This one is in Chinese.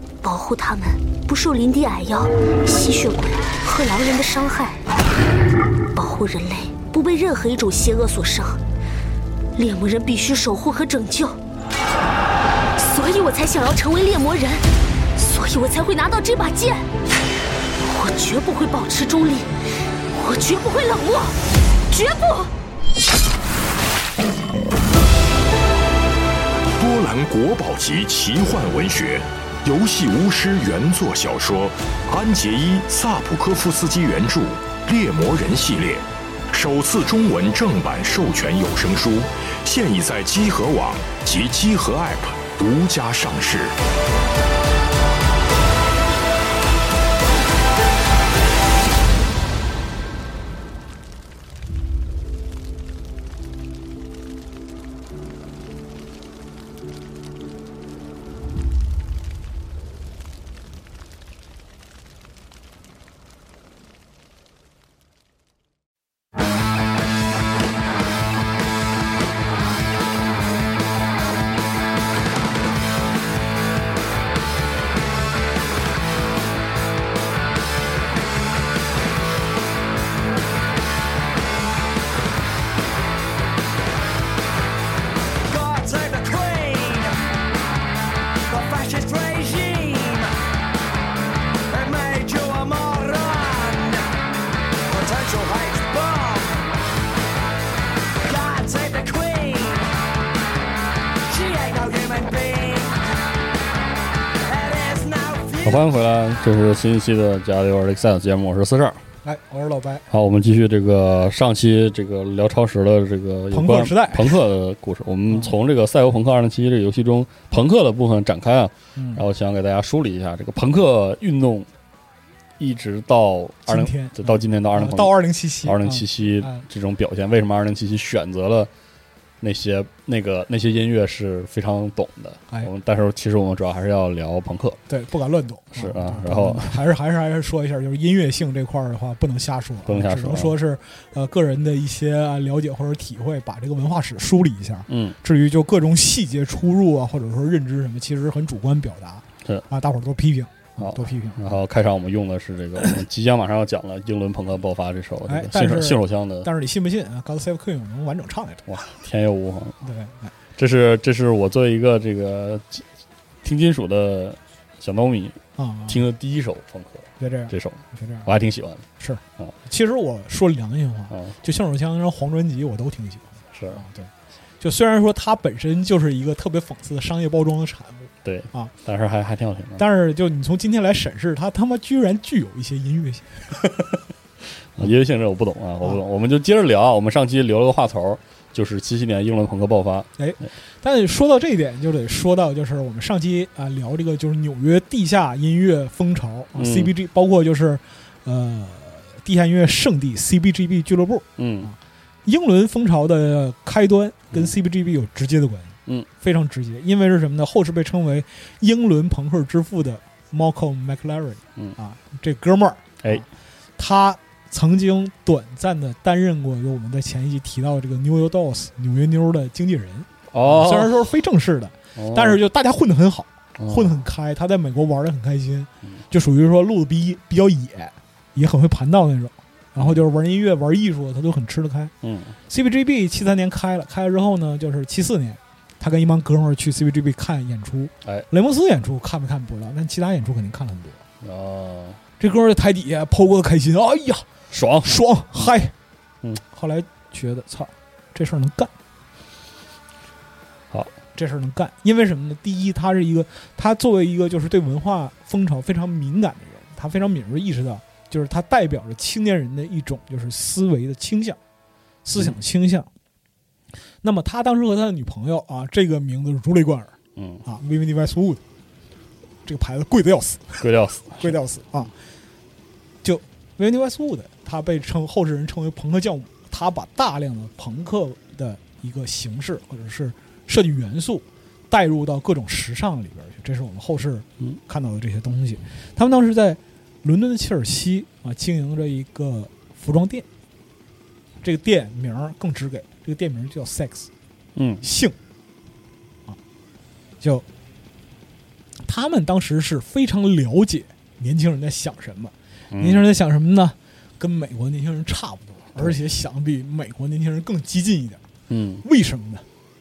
保护他们不受林地矮妖、吸血鬼和狼人的伤害，保护人类不被任何一种邪恶所伤。猎魔人必须守护和拯救，所以我才想要成为猎魔人，所以我才会拿到这把剑。我绝不会保持中立，我绝不会冷漠，绝不。波兰国宝级奇幻文学《游戏巫师》原作小说，安杰伊·萨普科夫斯基原著《猎魔人》系列，首次中文正版授权有声书，现已在积禾网及积禾 App 独家上市。 gods and the queen, the fascist regime. They made you a moron, potential hate bomb. God save the queen, she ain't no human being. It is no 好，欢迎回来，这是新一期的《加六 Alex》节目，我是四十二。哎，我是老白。好，我们继续这个上期这个聊超时的这个有朋克关时代朋克的故事。我们从这个《赛博朋克2077》这个游戏中朋克的部分展开啊，嗯然后想给大家梳理一下这个朋克运动，一直到二今天嗯零，到今天到二零到二零七七，二零七七七，嗯这种表现，为什么二零七七选择了那些那个那些音乐是非常懂的？哎我们但是其实我们主要还是要聊朋克。嗯对，不敢乱动。是啊嗯不敢然后乱动还是还是还是说一下，就是音乐性这块儿的话，不能瞎说啊，不能瞎说啊只能说是呃个人的一些啊了解或者体会，把这个文化史梳理一下。嗯，至于就各种细节出入啊，或者说认知什么，其实很主观表达。是哦啊，大伙儿多批评，好多批评。然后开场我们用的是这个，我们即将马上要讲了英伦朋克爆发这首这哎个但信是手信手枪的，但是你信不信啊？God Save the King 我能完整唱来着？哇，天佑吾皇，对，哎这是这是我作为一个这个听金属的小猫咪啊，啊听的第一首朋克别这样，这首，别这样我。还挺喜欢的其实我说良心话，啊、就向手枪那张黄专辑，我都挺喜欢。是啊，对，就虽然说它本身就是一个特别讽刺的商业包装的产物，对啊，但是还还挺好听的。但是就你从今天来审视它，他妈居然具有一些音乐性。音乐性质我不懂嗯啊，我不懂，我们就接着聊啊。我们上期留了个话头，就是七七年英伦朋克爆发，但是说到这一点，就得说到就是我们上期啊聊这个就是纽约地下音乐风潮、啊嗯 CBG，包括就是呃地下音乐圣地 CBGB 俱乐部，嗯英伦风潮的开端跟嗯 CBGB 有直接的关系，嗯，非常直接，因为是什么呢？后世被称为英伦朋克之父的 Malcolm McLaren，嗯啊，这哥们儿，哎啊他曾经短暂的担任过，就我们在前一集提到的这个 New York Dolls 纽约妞儿的经纪人，哦，虽然说是非正式的，哦但是就大家混得很好，哦混得很开，他在美国玩得很开心嗯，就属于说路子逼比较野，也很会盘道那种，然后就是玩音乐、玩艺术，他都很吃得开。嗯 CBGB 七三年开了，开了之后呢，就是七四年，他跟一帮哥们儿去 CBGB 看演出。哎，雷蒙斯演出看没看不知道，但其他演出肯定看了很多。哦，这哥们儿在台底下抛过的开心，哎呀，爽，爽嗨！嗯，后来觉得操，这事儿能干。好，这事儿能干，因为什么呢？第一，他是一个，他作为一个就是对文化风潮非常敏感的人，他非常敏锐地意识到，就是他代表着青年人的一种就是思维的倾向、思想倾向。那么他当时和他的女朋友啊，这个名字是如雷贯耳嗯，啊，Vivienne Westwood，这个牌子贵的要死。贵掉死，贵吊死啊！就 v i n n i Westwood，他被称后世人称为朋克教母，他把大量的朋克的一个形式或者是设计元素带入到各种时尚里边去，这是我们后世嗯看到的这些东西。他们当时在伦敦的切尔西啊经营着一个服装店，这个店名儿更嗯直给，这个店名儿就叫 Sex 嗯性啊，就他们当时是非常了解年轻人在想什么，年轻嗯人在想什么呢？跟美国年轻人差不多，而且想得比美国年轻人更激进一点。嗯，为什么呢？